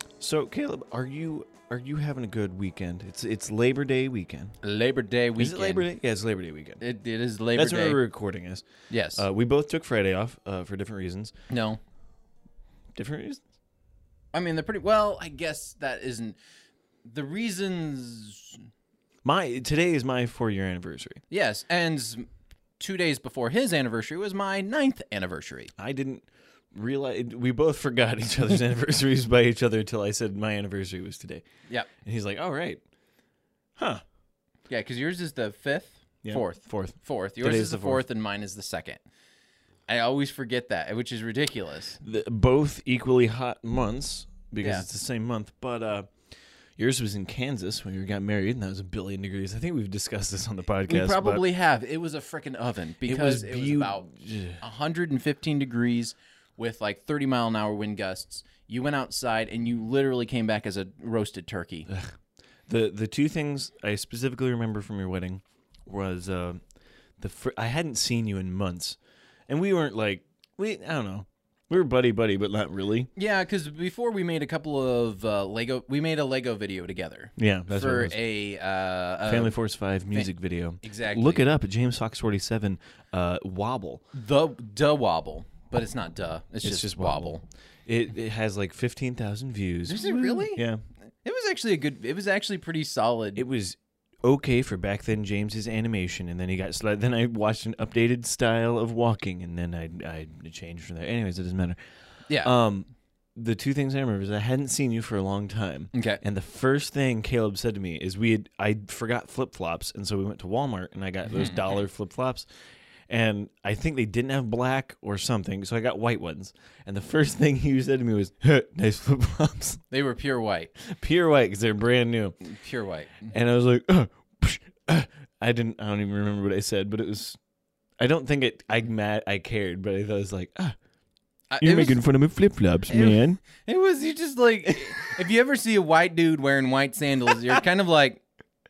So, Caleb, are you are you having a good weekend? It's it's Labor Day weekend. Labor Day weekend. Is it Labor Day? Yeah, it's Labor Day weekend. It, it is Labor That's Day. when we're recording this. yes. Uh, we both took Friday off uh, for different reasons. no. Different reasons. I mean, they're pretty. Well, I guess that isn't the reasons. My today is my four year anniversary. Yes, and s- two days before his anniversary was my ninth anniversary. I didn't realize we both forgot each other's anniversaries by each other until I said my anniversary was today, Yep. and he's like, "All right, huh? Yeah, because yours is the fifth, Yeah, fourth, fourth. fourth. Yours Today's is the the fourth. fourth. and mine is the second. I always forget that, which is ridiculous. the, both equally hot months because Yeah. it's the same month. But uh, yours was in Kansas when you got married, and that was a billion degrees. I think we've discussed this on the podcast. we but probably have. It was a freaking oven it because was, it was, beau- about 115 degrees with like 30 mile an hour wind gusts. You went outside and you literally came back as a roasted turkey. the the two things I specifically remember from your wedding was uh, the fir- I hadn't seen you in months, and we weren't like we I don't know we were buddy buddy, but not really. Yeah, because before we made a couple of uh, Lego, we made a Lego video together Yeah, that's what for it was. a, uh, a Family Force Five music video. exactly. Look it up at James Fox Forty Seven. Uh, wobble. the duh wobble, but it's not duh. It's, just, just wobble. wobble. It, it has like fifteen thousand views. Is it really? Yeah. It was actually a good. It was actually pretty solid. it was okay for back then James's animation, and then he got sli- then I watched an updated style of walking, and then I I changed from there. Anyways, it doesn't matter. yeah. Um, the two things I remember is I hadn't seen you for a long time, okay. and the first thing Caleb said to me is we had I forgot flip flops, and so we went to Walmart and I got those dollar flip flops. And I think they didn't have black or something, so I got white ones. And the first thing he said to me was, "Huh, "Nice flip flops, They were pure white. pure white, because they're brand new." Pure white. and I was like, "Uh, psh, uh." I didn't, I don't even remember what I said, but it was, I don't think it, I mad, I cared, but I thought it was like, ah, I- you're it was- making fun of my flip flops, was- man. It was you just like if you ever see a white dude wearing white sandals, you're kind of like,